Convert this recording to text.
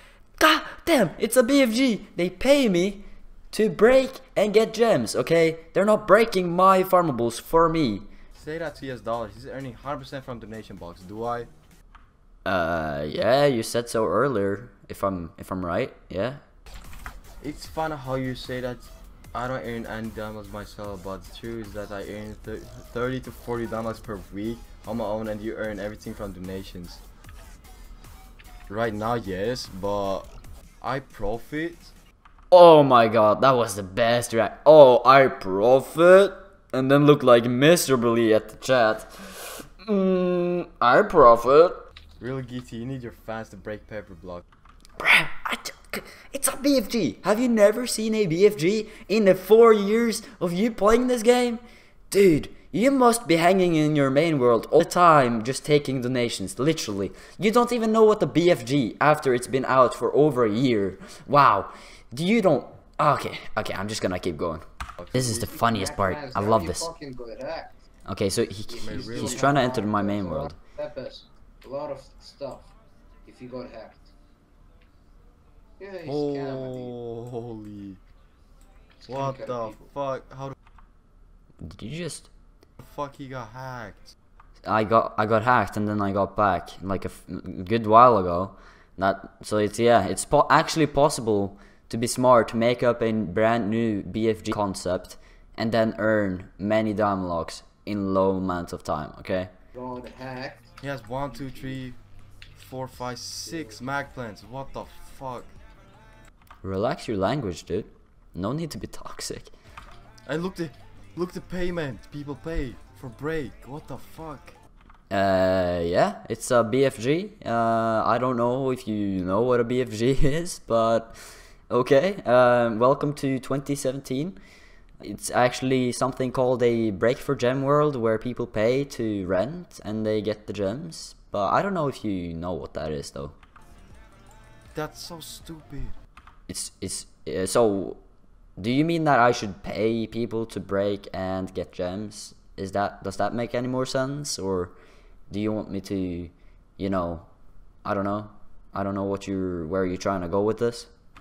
god damn, it's a BFG. They pay me to break and get gems, okay? They're not breaking my farmables for me. Say that to YesDollars. He's earning 100% from donation box. Do I? Uh, yeah, you said so earlier. If I'm if I'm right, yeah. It's fun how you say that I don't earn any diamonds myself, but the truth is that I earn thir 30 to 40 diamonds per week on my own, and you earn everything from donations. Right now, yes, but I profit Oh my god, that was the best react. Oh, I profit, and then look like miserably at the chat. Mm, I profit. Real GT, you need your fans to break pepper block. Bruh, it's a BFG. Have you never seen a BFG in the four years of you playing this game? Dude, you must be hanging in your main world all the time just taking donations, literally. You don't even know what the BFG after it's been out for over a year. Wow. Do you don't Okay, okay, I'm just gonna keep going. This is the funniest part. I love this. fucking good hack. Okay, so he, Mate, he's, trying to enter my main There's a lot world. Peppers, a lot of stuff. If you got hacked. Yeah, he's Oh. Holy. What the fuck? How Did you just the fuck he got hacked? I got I got hacked and then I got back like a f- good while ago. That so it's yeah, it's po- actually possible to be smart to make up a brand new BFG concept and then earn many diamond locks in low amount of time. Okay. Got hacked. He has one, two, three, four, five, six mag plants. What the fuck? Relax your language, dude. No need to be toxic. I looked the look the payment people pay for break. What the fuck? Uh, yeah, it's a BFG. Uh, I don't know if you know what a BFG is, but okay. Um, welcome to 2017. It's actually something called a break for gem world where people pay to rent and they get the gems. But I don't know if you know what that is though. That's so stupid. It's it's uh, so. Do you mean that I should pay people to break and get gems? Is that does that make any more sense, or do you want me to, you know, I don't know, I don't know what you're where you're trying to go with this.